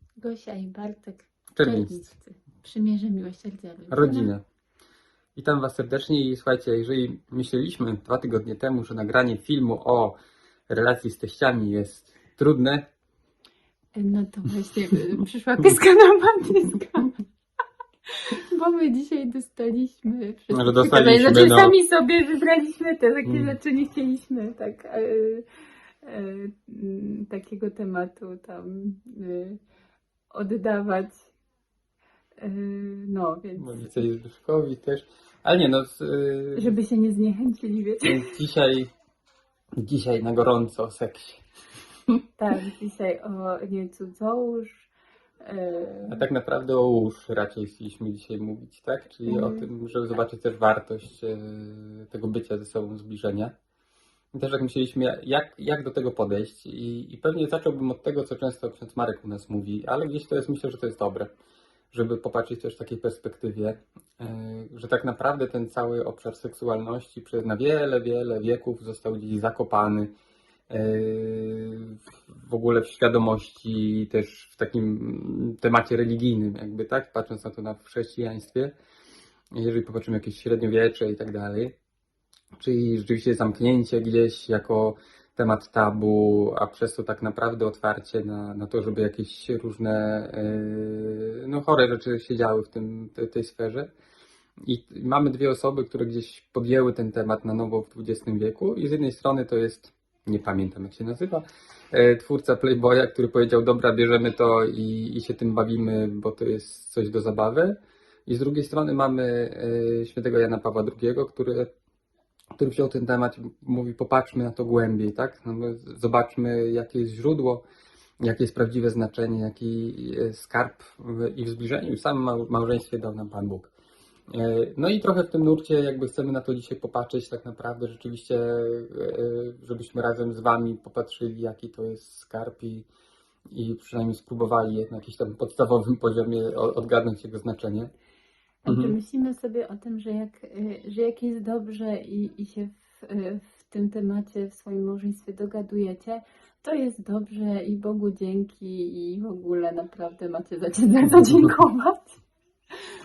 Gosia i Bartek. Czerwińscy. Przymierze miłosierdzia rodzina. Witam Was serdecznie i słuchajcie, jeżeli myśleliśmy dwa tygodnie temu, że nagranie filmu o relacji z teściami jest trudne, No to właśnie y, przyszła pieska na mandyska. Bo my dzisiaj dostaliśmy wszystkie Że dostaliśmy. Znaczy no. sami sobie wybraliśmy te takie Mm. rzeczy, nie chcieliśmy tak m, takiego tematu tam e, oddawać. E, no, więc Monica i Zbyszkowi też, ale nie no, żeby się nie zniechęcili, wiecie. więc dzisiaj, dzisiaj na gorąco o seksie. Tak, dzisiaj o nie cudzołóż. E, A tak naprawdę o łóż raczej chcieliśmy dzisiaj mówić, tak? Czyli o Mhm. tym, żeby zobaczyć też wartość e, tego bycia ze sobą, zbliżenia. Też jak myśleliśmy, jak, jak do tego podejść. I, i pewnie zacząłbym od tego, co często ksiądz Marek u nas mówi, ale gdzieś to jest, myślę, że to jest dobre, żeby popatrzeć też w takiej perspektywie, e, że tak naprawdę ten cały obszar seksualności przez na wiele, wiele wieków został gdzieś zakopany e, w ogóle w świadomości, też w takim temacie religijnym, jakby tak, patrząc na to na chrześcijaństwie, jeżeli popatrzymy jakieś średniowiecze i tak dalej, czyli rzeczywiście zamknięcie gdzieś jako temat tabu, a przez to tak naprawdę otwarcie na, na to, żeby jakieś różne yy, no, chore rzeczy się działy w tym, tej, tej sferze. I mamy dwie osoby, które gdzieś podjęły ten temat na nowo w XX wieku i z jednej strony to jest, nie pamiętam jak się nazywa, e, twórca Playboya, który powiedział, dobra, bierzemy to i, i się tym bawimy, bo to jest coś do zabawy. I z drugiej strony mamy e, świętego Jana Pawła II, który, który wziął ten temat i mówi, popatrzmy na to głębiej, tak? No, my zobaczmy, jakie jest źródło, jakie jest prawdziwe znaczenie, jaki skarb i w zbliżeniu, i w samym mał- małżeństwie dał nam Pan Bóg. E, No i trochę w tym nurcie jakby chcemy na to dzisiaj popatrzeć tak naprawdę rzeczywiście, e, żebyśmy razem z Wami popatrzyli jaki to jest skarb i, i przynajmniej spróbowali na jakimś tam podstawowym poziomie odgadnąć jego znaczenie. Znaczy myślimy sobie o tym, że jak, y, że jak jest dobrze i, i się w, y, w tym temacie w swoim małżeństwie dogadujecie, to jest dobrze i Bogu dzięki i w ogóle naprawdę macie za co zadziękować.